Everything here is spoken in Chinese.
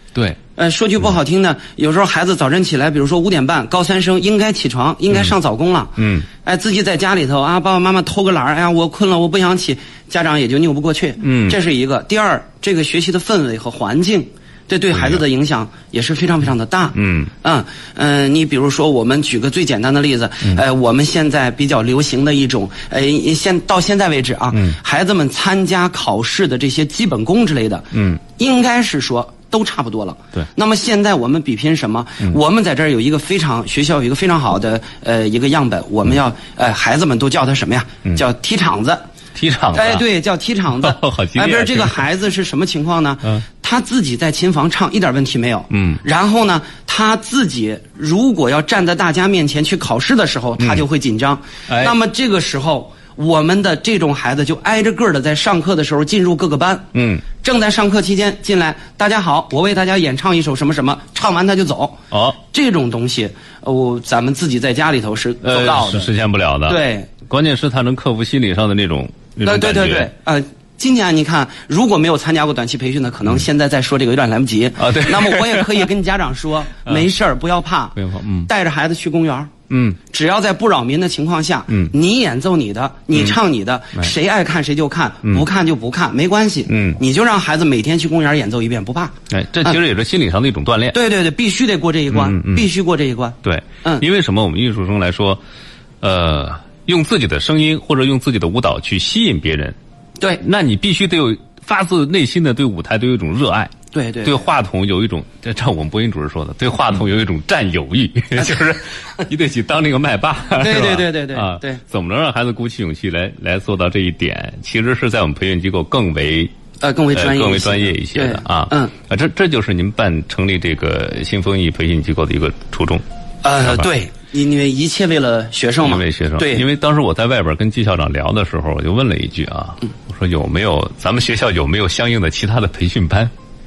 对，呃，说句不好听的，有时候孩子早晨起来，比如说五点半，高三生应该起床，应该上早功了。嗯嗯哎，自己在家里头啊，爸爸妈妈偷个懒儿，哎呀，我困了，我不想起，家长也就拗不过去。嗯这是一个。第二，这个学习的氛围和环境，这对孩子的影响也是非常非常的大。嗯嗯嗯、你比如说，我们举个最简单的例子，嗯哎、我们现在比较流行的一种，哎，现到现在为止啊，嗯孩子们参加考试的这些基本功之类的，嗯，应该是说都差不多了。对嗯那么现在我们比拼什么？我们在这儿有一个非常学校有一个非常好的呃一个样本，我们要、嗯呃孩子们都叫它什么呀？叫踢场子。踢场子，。哎，，对，叫踢场子啊 好激烈啊哎，不是这这个个孩子是什么情况呢？嗯他自己在琴房唱一点问题没有。嗯然后呢，他自己如果要站在大家面前去考试的时候，他就会紧张。嗯哎那么这个时候。我们的这种孩子就挨着个儿的在上课的时候进入各个班，嗯，正在上课期间进来，大家好，我为大家演唱一首什么什么，唱完他就走。哦，这种东西，呃我、咱们自己在家里头是做不呃到，是的，实现不了的。对，关键是他能克服心理上的那种那种对对感对觉对，，呃，今年你看，如果没有参加过短期培训的，可能现在再说这个有点来不及啊对嗯那么我也可以跟家 长说，没事儿，不要怕，不要怕嗯带着孩子去公园儿。嗯，只要在不扰民的情况下，嗯你演奏你的，你唱你的，谁爱看谁就看，不看就不看，没关系，嗯你就让孩子每天去公园演奏一遍，不怕。哎，这其实也是心理上的一种锻炼。对对对，必须得过这一关，嗯嗯必须过这一关。对，嗯因为什么？我们艺术中来说，呃，用自己的声音或者用自己的舞蹈去吸引别人，对那你必须得有发自内心的对舞台都有一种热爱。对对对话筒有一种，这照我们播音主任说的，对话筒有一种占有 欲，就是你得去当那个麦霸，对是吧对对对对啊，对怎么能让孩子鼓起勇气来来做到这一点？其实是在我们培训机构更为呃，更为专业一些的，更为专业一些的对啊，嗯。啊，这这就是您办成立这个新丰艺培训机构的一个初衷。呃想，法对，因因为一切为了学生嘛，因为学生，对，因为当时我在外边跟季校长聊的时候，我就问了一句啊，嗯我说有没有咱们学校有没有相应的其他的培训班？